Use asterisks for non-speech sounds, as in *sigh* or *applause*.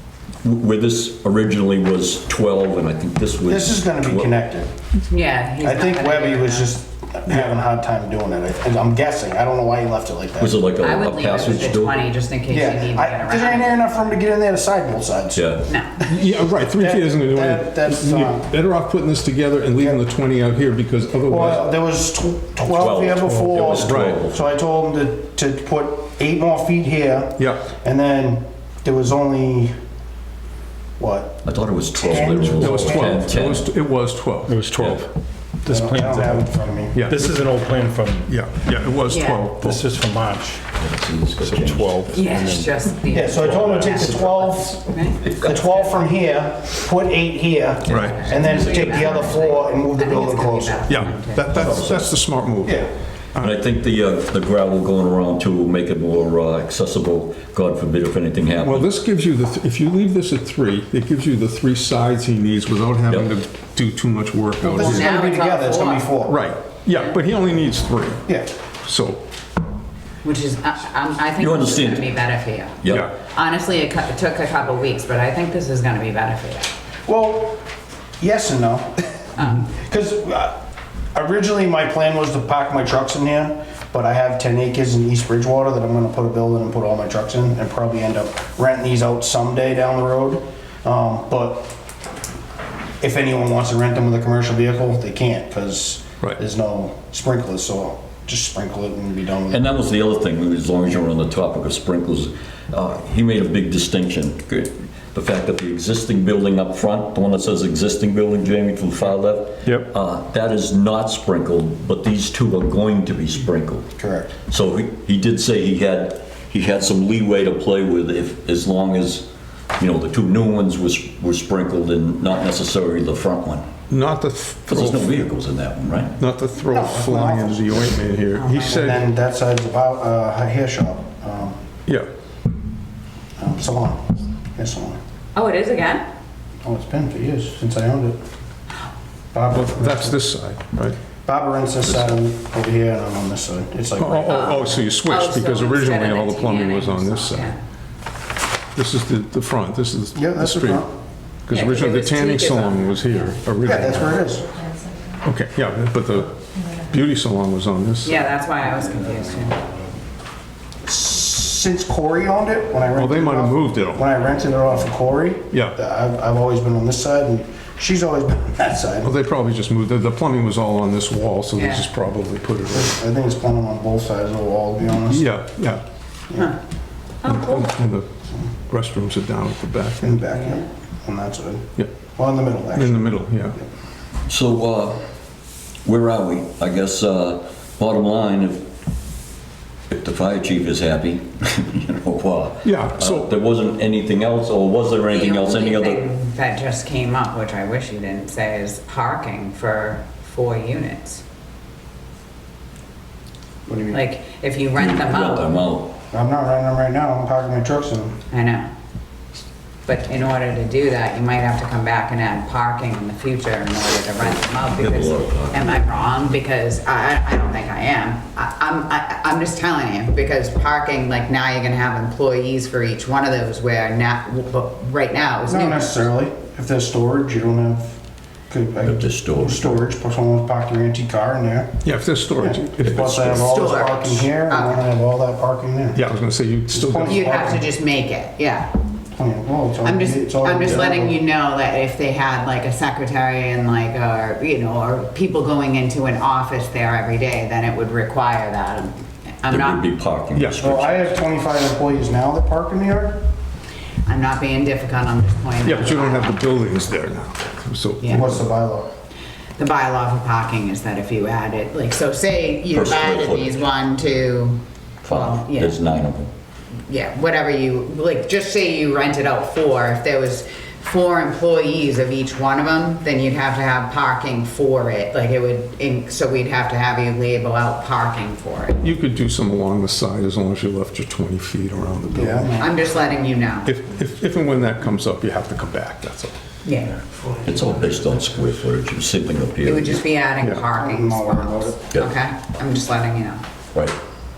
w- where this originally was 12, and I think this was... This is gonna be 12 connected. Yeah. he's I think not gonna Webby do was that. just having a hard time doing it. I- I'm guessing. I don't know why he left it like that. Was it like a I would a leave it with passage the door? twenty, just in case you Yeah, need to I- get cause there ain't air around. enough for him to get in there to side both sides. Yeah, No, Yeah, right, three feet isn't gonna do That- that- that's, anything. uh, You're better off putting this together and leaving the 20 out here, because Well, otherwise, there was tw- twelve 12, here it before. was Right. 12. So I told him to, to put eight more feet here. Yeah. And then there was only, what? I thought it was 12. Ten. there that was 12. 10, It was, it was 12. It was 12. This I don't have it in plan, front of me. Yeah, this is an old plan from, yeah, yeah, it was Yeah. 12. this is from March, 10. twelve. yeah, it's just the. Yeah, so *laughs* I told him to take the twelve, the twelve from here, put eight here. Right. And then take the other floor and move the building closer. Yeah, that, that's, that's the smart move. Yeah. And I think the uh, the gravel going around too will make it more uh, accessible, God forbid if anything Well, happens. this gives you the, th- if you leave this at three, it gives you the three sides he needs without having Yep. to do too much work out This is here. now gonna be it's all together, it's gonna be four. four. Right, yeah, but he only needs three, Yeah. so, Which is, I, I'm- I think You this is understand. gonna be better for you. Yeah. yeah. Honestly, it cou- it took a couple weeks, but I think this is gonna be better for you. Well, yes and no. Uh-huh. *laughs* Because originally, my plan was to park my trucks in here, but I have 10 acres in East Bridgewater that I'm gonna put a building and put all my trucks in, and probably end up renting these out someday down the road. Um, But if anyone wants to rent them with a commercial vehicle, they can't, because Right. there's no sprinklers, so I'll just sprinkle it and be done with it. And that was the other thing, as long as you're on the topic of sprinklers, uh, he made a big distinction. Good. The fact that the existing building up front, the one that says existing building, Jamie, from the far left. Yep. uh, That is not sprinkled, but these two are going to be sprinkled. Correct. So he he did say he had, he had some leeway to play with if, as long as, you know, the two new ones was were sprinkled and not necessarily the front one. Not to Because there's no throw, vehicles in that one, right? not to throw it's fly not. into the ointment here. He And said, then that side's about uh, a hair shop, um, yeah, um, salon, hair salon. Oh, it is again? Oh, it's been for years since I owned it. Barbara, well, that's this side, right? Barbara rents this side and over here, and I'm on this side. It's like, Oh, oh, oh, oh, so you Oh, switched, so because instead originally of all the plumbing was on TNA, this so, side. yeah. This is the, the front, this is Yeah, oh. the that's the street. front. Because Yeah, 'cause originally it the was tanning teak as salon well. was here, originally. yeah, that's where it is. Okay, yeah, but the beauty salon was on this. Yeah, that's why I was confused too. Since Corey owned it, when I rented Well, they might it have off- moved it. When I rented it off of Corey, uh, Yeah. I've, I've always been on this side, and she's always *laughs* been on that side. Well, they probably just moved, the- the plumbing was all on this wall, so they Yeah. just probably put it over. I think it's plumbing on both sides of the wall, to be honest. Yeah, yeah. Oh, cool. And the restrooms are down at the back, In the back, yeah. On that side. yeah, Well, in the middle, in actually. the middle, yeah. So, uh, where are we? I guess, uh, bottom line, if, if the fire chief is happy, *laughs* you know, uh, Yeah, uh, so- there wasn't anything else, or was there anything else, any The other? only thing that just came up, which I wish you didn't say, is parking for four units. What do you mean? Like, if you rent them Well, I'm out. out, I'm not renting them right now. I'm parking my trucks in them. I know. But in order to do that, you might have to come back and add parking in the future in order to rent them out, Yeah, but because, a lot of parking. am I wrong? Because I, I don't think I am. I, I'm, I, I'm just telling you, because parking, like, now you're gonna have employees for each one of those, where now, but right now, it's Not new. necessarily. If there's storage, you don't have, could, I. If there's storage. Storage, plus someone's parked their antique car in there. Yeah, if there's storage, if Plus it's, I have all this Storage. parking here, and Ah. then I have all that parking there. yeah, I was gonna say, you still got, Well, You have to just make it, yeah. Plenty of- well, it's all- I'm just, it's all- I'm just letting you know that if they had like a secretary and like, or, you know, or people going into an office there every day, then it would require that. I'm There would not, be parking Yeah. So I restrictions. have 25 employees now that park in the yard. I'm not being difficult, I'm just pointing. yeah, out but you don't the have the buildings there now, so. Yeah. What's the bylaw? bylaw. The bylaw for parking is that if you added, like, so say you Per square added foot. these one, two, Five, um, yeah. there's nine of them. yeah, whatever you, like, just say you rented out four, if there was four employees of each one of them, then you'd have to have parking for it, like, it would, in- so we'd have to have you label out parking for it. You could do some along the side as long as you left your 20 feet around the building. Yeah. I'm just letting you know. If, if, if and when that comes up, you have to come back, that's all. Yeah, It's all based on square footage, you're sitting up it would here, just be adding Yeah. parking I'm not worried about it. spots. Yeah. Okay, I'm just letting you know. right?